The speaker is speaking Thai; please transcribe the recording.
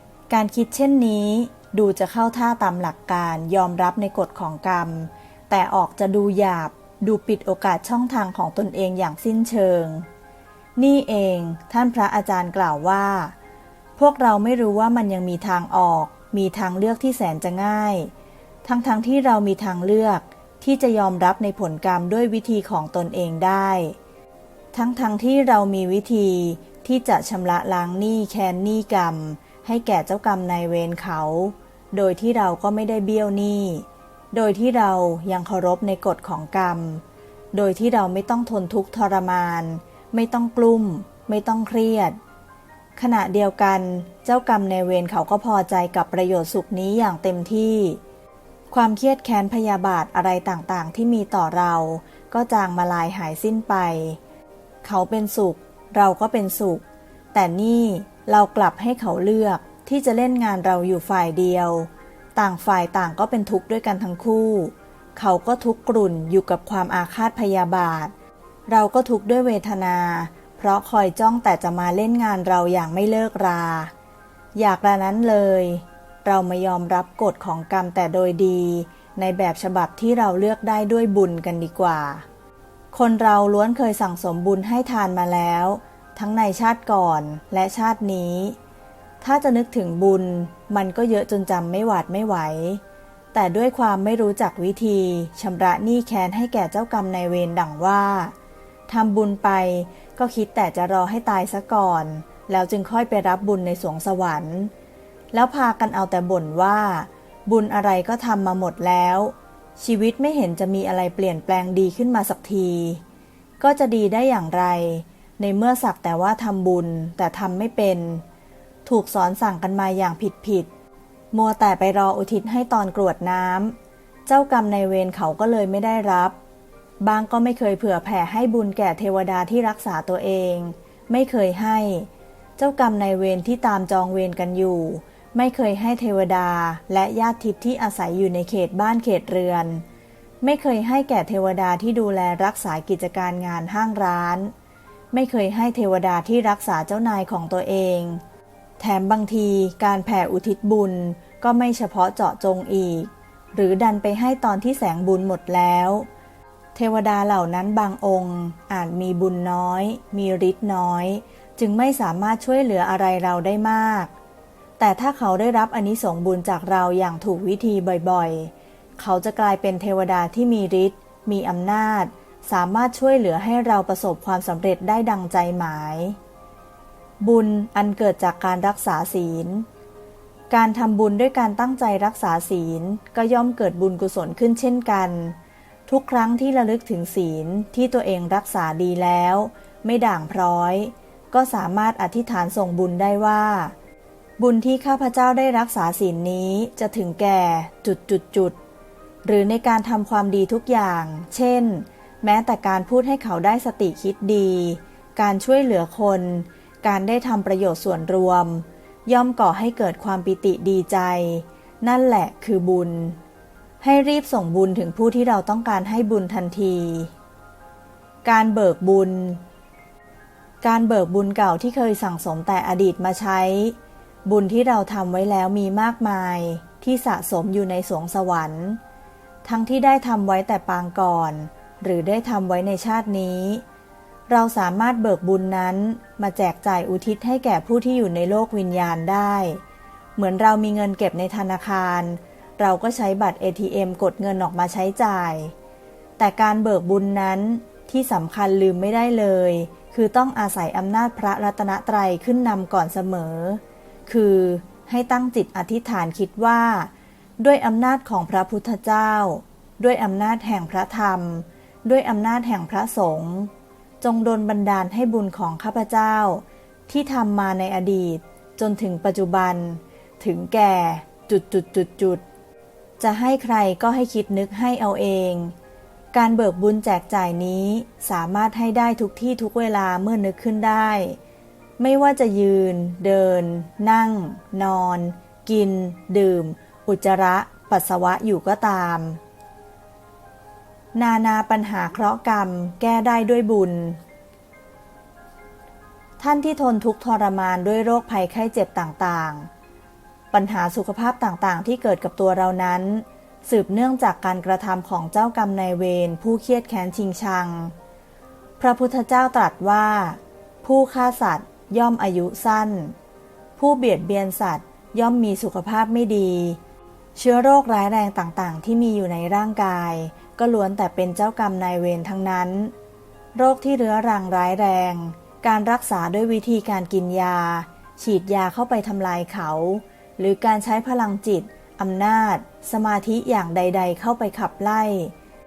การคิดเช่นนี้ดูจะเข้าท่าตามหลักการยอมรับในกฎของกรรม แต่ออกจะดูหยาบ ดูปิดโอกาสช่องทางของตนเองอย่างสิ้นเชิง นี่เองท่านพระอาจารย์กล่าวว่า พวกเราไม่รู้ว่ามันยังมีทางออก มีทางเลือกที่แสนจะง่าย ทั้งๆทที่เรามีทางเลือกที่จะยอมรับในผลกรรมด้วยวิธีของตนเองได้ ทั้งๆทที่เรามีวิธีที่จะชำระล้างหนี้แค้นหนี้กรรม ให้แก่เจ้ากรรมนายเวรเขา โดยที่เราก็ไม่ได้เบี้ยวหนี้ โดยที่เรายังเคารพในกฎของกรรม โดยที่เราไม่ต้องทนทุกข์ทรมาน ไม่ต้องกลุ้ม ไม่ต้องเครียด ขณะเดียวกันเจ้ากรรมในเวรเขาก็พอใจกับประโยชน์สุขนี้อย่างเต็มที่ ความเครียดแค้นพยาบาทอะไรต่างๆ ที่มีต่อเรา ก็จางมาลายหายสิ้นไป เขาเป็นสุข เราก็เป็นสุข แต่นี่เรากลับให้เขาเลือกที่จะเล่นงานเราอยู่ฝ่ายเดียว ต่างฝ่ายต่างก็เป็นทุกข์ด้วยกันทั้งคู่ เขาก็ทุกข์กรุ่นอยู่กับความอาฆาตพยาบาท เราก็ทุกข์ด้วยเวทนา เพราะคอยจ้องแต่จะมาเล่นงานเราอย่างไม่เลิกรา อยากระนั้นเลย เรามายอมรับกฎของกรรมแต่โดยดี ในแบบฉบับที่เราเลือกได้ด้วยบุญกันดีกว่า คนเราล้วนเคยสั่งสมบุญให้ทานมาแล้ว ทั้งในชาติก่อนและชาตินี้ ถ้าจะนึกถึงบุญ มันก็เยอะจนจำไม่หวาดไม่ไหว แต่ด้วยความไม่รู้จักวิธีชำระหนี้แค้นให้แก่เจ้ากรรมนายเวรดังว่าทำบุญไปก็คิดแต่จะรอให้ตายซะก่อน แล้วจึงค่อยไปรับบุญในสวงสวรรค์ แล้วพากันเอาแต่บ่นว่า บุญอะไรก็ทำมาหมดแล้ว ชีวิตไม่เห็นจะมีอะไรเปลี่ยนแปลงดีขึ้นมาสักที ก็จะดีได้อย่างไร ในเมื่อสักแต่ว่าทำบุญแต่ทำไม่เป็น ถูกสอนสั่งกันมาอย่างผิดผิด มัวแต่ไปรออุทิศให้ตอนกรวดน้ำ เจ้ากรรมในเวรเขาก็เลยไม่ได้รับ บางก็ไม่เคยเผื่อแผ่ให้บุญแก่เทวดาที่รักษาตัวเอง ไม่เคยให้ เจ้ากรรมในเวรที่ตามจองเวรกันอยู่ ไม่เคยให้เทวดาและญาติทิพย์ที่อาศัยอยู่ในเขตบ้านเขตเรือน ไม่เคยให้แก่เทวดาที่ดูแลรักษากิจการงานห้างร้านไม่เคยให้เทวดาที่รักษาเจ้านายของตัวเอง แถมบางทีการแผ่อุทิศบุญก็ไม่เฉพาะเจาะจงอีก หรือดันไปให้ตอนที่แสงบุญหมดแล้ว เทวดาเหล่านั้นบางองค์อาจมีบุญน้อย มีฤทธิ์น้อย จึงไม่สามารถช่วยเหลืออะไรเราได้มาก แต่ถ้าเขาได้รับอนิสงส์บุญจากเราอย่างถูกวิธีบ่อยๆ เขาจะกลายเป็นเทวดาที่มีฤทธิ์มีอำนาจ สามารถช่วยเหลือให้เราประสบความสำเร็จได้ดังใจหมาย บุญอันเกิดจากการรักษาศีล การทำบุญด้วยการตั้งใจรักษาศีลก็ย่อมเกิดบุญกุศลขึ้นเช่นกัน ทุกครั้งที่ระลึกถึงศีลที่ตัวเองรักษาดีแล้ว ไม่ด่างพร้อย ก็สามารถอธิษฐานส่งบุญได้ว่า บุญที่ข้าพเจ้าได้รักษาศีลนี้จะถึงแก่จุดจุดจุดหรือในการทำความดีทุกอย่าง เช่น แม้แต่การพูดให้เขาได้สติคิดดี การช่วยเหลือคน การได้ทำประโยชน์ส่วนรวม ย่อมก่อให้เกิดความปิติดีใจ นั่นแหละคือบุญ ให้รีบส่งบุญถึงผู้ที่เราต้องการให้บุญทันที การเบิกบุญ การเบิกบุญเก่าที่เคยสั่งสมแต่อดีตมาใช้ บุญที่เราทำไว้แล้วมีมากมายที่สะสมอยู่ในสวงสวรรค์ ทั้งที่ได้ทำไว้แต่ปางก่อน หรือได้ทำไว้ในชาตินี้ เราสามารถเบิกบุญนั้น มาแจกจ่ายอุทิศให้แก่ผู้ที่อยู่ในโลกวิญญาณได้ เหมือนเรามีเงินเก็บในธนาคาร เราก็ใช้บัตร ATM กดเงินออกมาใช้จ่าย แต่การเบิกบุญนั้นที่สำคัญลืมไม่ได้เลย คือต้องอาศัยอำนาจพระรัตนตรัยขึ้นนำก่อนเสมอ คือให้ตั้งจิตอธิษฐานคิดว่า ด้วยอำนาจของพระพุทธเจ้า ด้วยอำนาจแห่งพระธรรม ด้วยอำนาจแห่งพระสงฆ์ จงดลบันดาลให้บุญของข้าพเจ้า ที่ทำมาในอดีต จนถึงปัจจุบัน ถึงแก่จุดจุดจุดจุดจะให้ใครก็ให้คิดนึกให้เอาเอง การเบิกบุญแจกจ่ายนี้สามารถให้ได้ทุกที่ทุกเวลาเมื่อนึกขึ้นได้ ไม่ว่าจะยืน เดิน นั่ง นอน กิน ดื่ม อุจจาระ ปัสสาวะอยู่ก็ตาม นานาปัญหาเคราะห์กรรม แก้ได้ด้วยบุญ ท่านที่ทนทุกข์ทรมานด้วยโรคภัยไข้เจ็บต่างๆ ปัญหาสุขภาพต่างๆ ที่เกิดกับตัวเรานั้น สืบเนื่องจากการกระทำของเจ้ากรรมนายเวรผู้เครียดแค้นชิงชัง พระพุทธเจ้าตรัสว่า ผู้ฆ่าสัตว์ย่อมอายุสั้น ผู้เบียดเบียนสัตว์ย่อมมีสุขภาพไม่ดี เชื้อโรคร้ายแรงต่างๆ ที่มีอยู่ในร่างกาย ก็ล้วนแต่เป็นเจ้ากรรมนายเวรทั้งนั้น โรคที่เรื้อรังร้ายแรง การรักษาด้วยวิธีการกินยา ฉีดยาเข้าไปทำลายเขา หรือการใช้พลังจิตอำนาจ สมาธิอย่างใด ๆ เข้าไปขับไล่